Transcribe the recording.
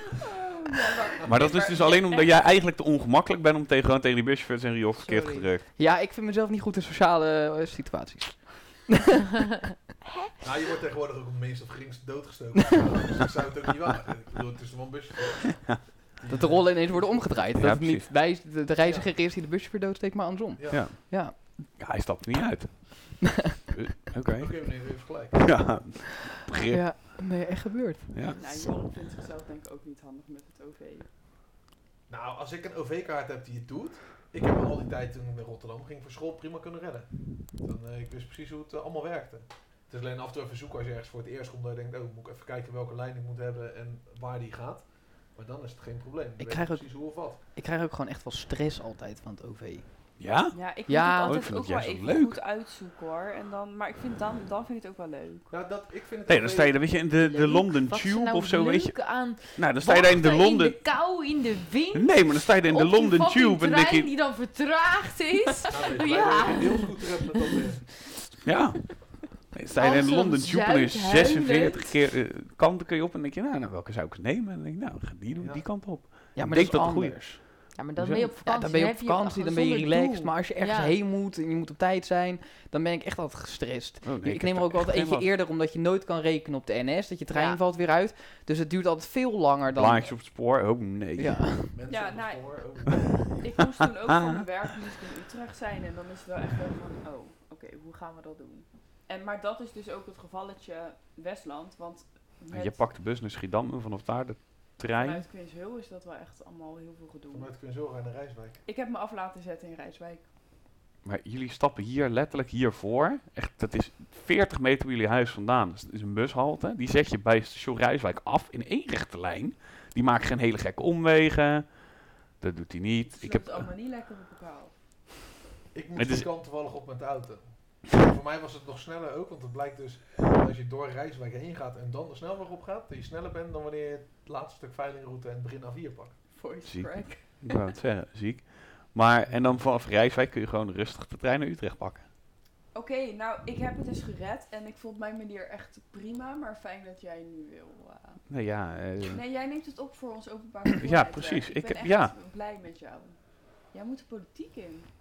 Maar dat is dus alleen omdat jij eigenlijk te ongemakkelijk bent om tegen, gewoon tegen die buschauffeur te zeggen, joh, verkeerd Sorry. gedrukt. Ja, ik vind mezelf niet goed in sociale eh, situaties. Nou, je wordt tegenwoordig ook op het minst of geringst doodgestoken. Dus ik zou het ook niet wagen. Ik bedoel, het is wel een busje. Dat de rollen ineens worden omgedraaid. Ja, dat het precies. niet wij, de, de reiziger is die de buschauffeur doodsteekt, maar andersom. Ja. Ja. Ja. Ja, hij stapt niet uit. Eh, Oké. Oké, meneer, u heeft gelijk. Ja, begrip. Ja, nee, echt gebeurd. Ja. Nou, Jorik vindt zichzelf denk ik ook niet handig met het OV. Nou, als ik een OV-kaart heb die het doet. Ik heb al die tijd toen ik naar Rotterdam ging voor school prima kunnen redden. Dan, eh, ik wist precies hoe het eh, allemaal werkte. Het is alleen af en toe even zoeken als je ergens voor het eerst komt. Dat je denkt, oh, moet ik even kijken welke lijn ik moet hebben en waar die gaat. Maar dan is het geen probleem. Dan Ik weet krijg ook- precies hoe of wat. Ik krijg ook gewoon echt wel stress altijd van het OV. Ja? Ja, ik Ja. moet Oh, ik het altijd vind ook het wel juist even wel leuk. goed uitzoeken hoor. En dan, maar ik vind dan, dan vind ik het ook wel leuk. Nou, dat, ik vind het Nee, OV dan sta je daar, weet je, in de, de Leuk. London Wat is Tube nou of zo, leuk weet je. Aan Nou, dan sta je daar in de wachten, Londen... In de kou, in de wind. Nee, maar dan sta je daar in de op die London fucking Tube en dan denk trein je... die dan vertraagd is. Nou, weet je, Ja. wij weten heel goed te redden met dat eh, weer. Ja. Nee, dan sta je daar in de Amsterdam London Tube en er is Zuid, 46 keer eh, kanten kun je op en dan denk je, nou, nou, welke zou ik eens nemen? En dan denk je, nou, ga die, doen, Ja. die kant op. Ja, Ik maar denk dat is dat het goed anders. Ja, maar dan Hoezo? ben je op Ja, vakantie. dan ben je op heb een vakantie, dan ben je gezonder relaxed. doel. Maar als je ergens Ja. heen moet en je moet op tijd zijn, dan ben ik echt altijd gestrest. Oh, nee, ik, heb neem er daar ook echt altijd eentje geen last. eerder, omdat je nooit kan rekenen op de NS. Dat je trein Ja. valt weer uit. Dus het duurt altijd veel langer dan... Blaadjes op het spoor, oh nee. Ja. Mensen Ja, op het nou, spoor, oh. Ik moest toen ook voor mijn werk moest ik in Utrecht zijn. En dan is het wel echt wel van, oh, oké, hoe gaan we dat doen? En, maar dat is dus ook het gevalletje Westland. Want met, Je pakt de bus naar Schiedam en vanaf daar de trein. vanuit Queen's Hill is dat wel echt allemaal heel veel gedoe. Vanuit kun je zo gaan naar Rijswijk. Ik heb me af laten zetten in Rijswijk. Maar jullie stappen hier letterlijk hiervoor. Echt, dat is 40 meter bij jullie huis vandaan. Dus het is een bushalte. Die zet je bij station Rijswijk af in één rechte lijn. Die maakt geen hele gekke omwegen. Dat doet hij niet. Ik Ik heb heb, het allemaal niet lekker op elkaar. op. Ik Het moest is- die kant toevallig op met de auto. Voor mij was het nog sneller ook, want het blijkt dus dat als je door Rijswijk heen gaat en dan de snelweg op gaat, dat je sneller bent dan wanneer je het laatste stuk veilingroute en het begin A4 pakt. Voice Ziek. crack. ik wou het zeggen, ziek. Maar, en dan vanaf Rijswijk kun je gewoon rustig de trein naar Utrecht pakken. Oké, nou, ik heb het dus gered. En ik vond mijn manier echt prima. Maar fijn dat jij nu wil... eh, Nou ja, eh, Nee, jij neemt het op voor ons openbaar vervoer. Ja, netwerk. precies. Ik, Ik ben heb- echt ja. blij met jou. Jij moet de politiek in.